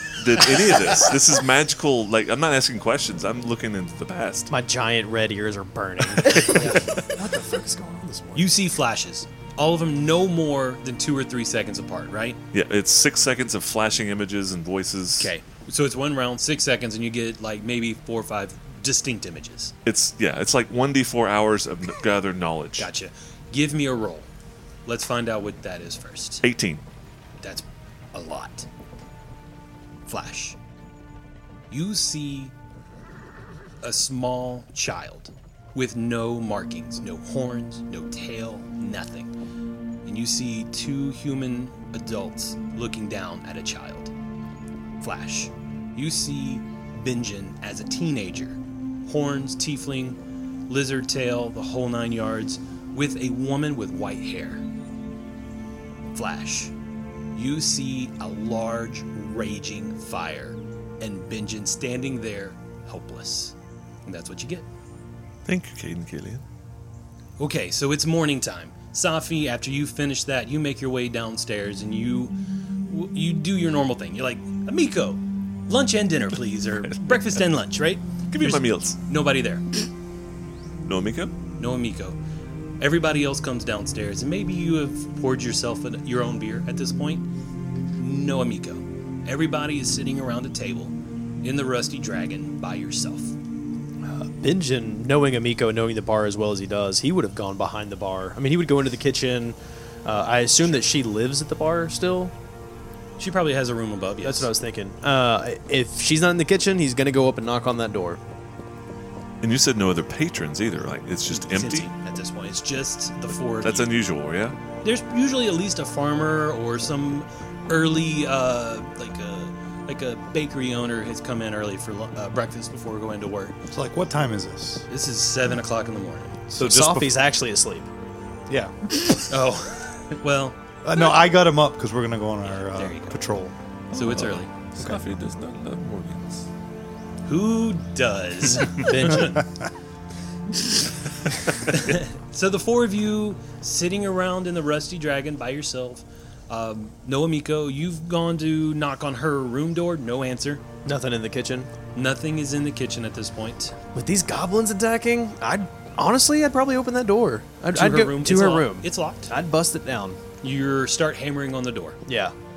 did any of this. This is magical. Like I'm not asking questions. I'm looking into the past. My giant red ears are burning. you see flashes, all of them no more than two or three seconds apart, right? Yeah, it's six seconds of flashing images and voices. Okay, so it's one round, six seconds, and you get like maybe four or five distinct images. It's yeah, it's like one d four hours of n- gathered knowledge. Gotcha. Give me a roll. Let's find out what that is first. Eighteen. That's a lot. Flash. You see a small child with no markings, no horns, no tail, nothing. And you see two human adults looking down at a child. Flash. You see Benjin as a teenager, horns, tiefling, lizard tail, the whole nine yards, with a woman with white hair. Flash you see a large raging fire and Benjin standing there helpless. And that's what you get. Thank you, Caden Killian. Okay, so it's morning time. Safi, after you finish that, you make your way downstairs and you you do your normal thing. You're like, Amiko, lunch and dinner, please, or breakfast and lunch, right? Give me my meals. Nobody there. No, Mika. No Amiko. Everybody else comes downstairs, and maybe you have poured yourself an, your own beer at this point. No Amiko. Everybody is sitting around a table in the Rusty Dragon by yourself. Benjin, knowing Amiko, knowing the bar as well as he does, he would have gone behind the bar. I mean, he would go into the kitchen. Uh, I assume that she lives at the bar still. She probably has a room above you. That's what I was thinking. Uh, if she's not in the kitchen, he's gonna go up and knock on that door. And you said no other patrons either. Like it's just empty. at this point. It's just the four. of That's you. unusual, yeah. There's usually at least a farmer or some early, uh, like a like a bakery owner has come in early for lu- uh, breakfast before going to work. It's like, what time is this? This is seven o'clock in the morning. So just Sophie's actually asleep. Yeah. Oh, well, Uh, no, I got him up because we're gonna go on our there uh, you go. patrol. so it's early. Coffee does not love mornings. Who does? Benjin, so the four of you sitting around in the Rusty Dragon by yourself. Um, Noah Miko, you've gone to knock on her room door. No answer. nothing in the kitchen. Nothing is in the kitchen at this point. With these goblins attacking, I'd honestly, I'd probably open that door. I'd, To I'd her go, room. To it's her locked. room. It's locked. I'd bust it down. You start hammering on the door, Yeah.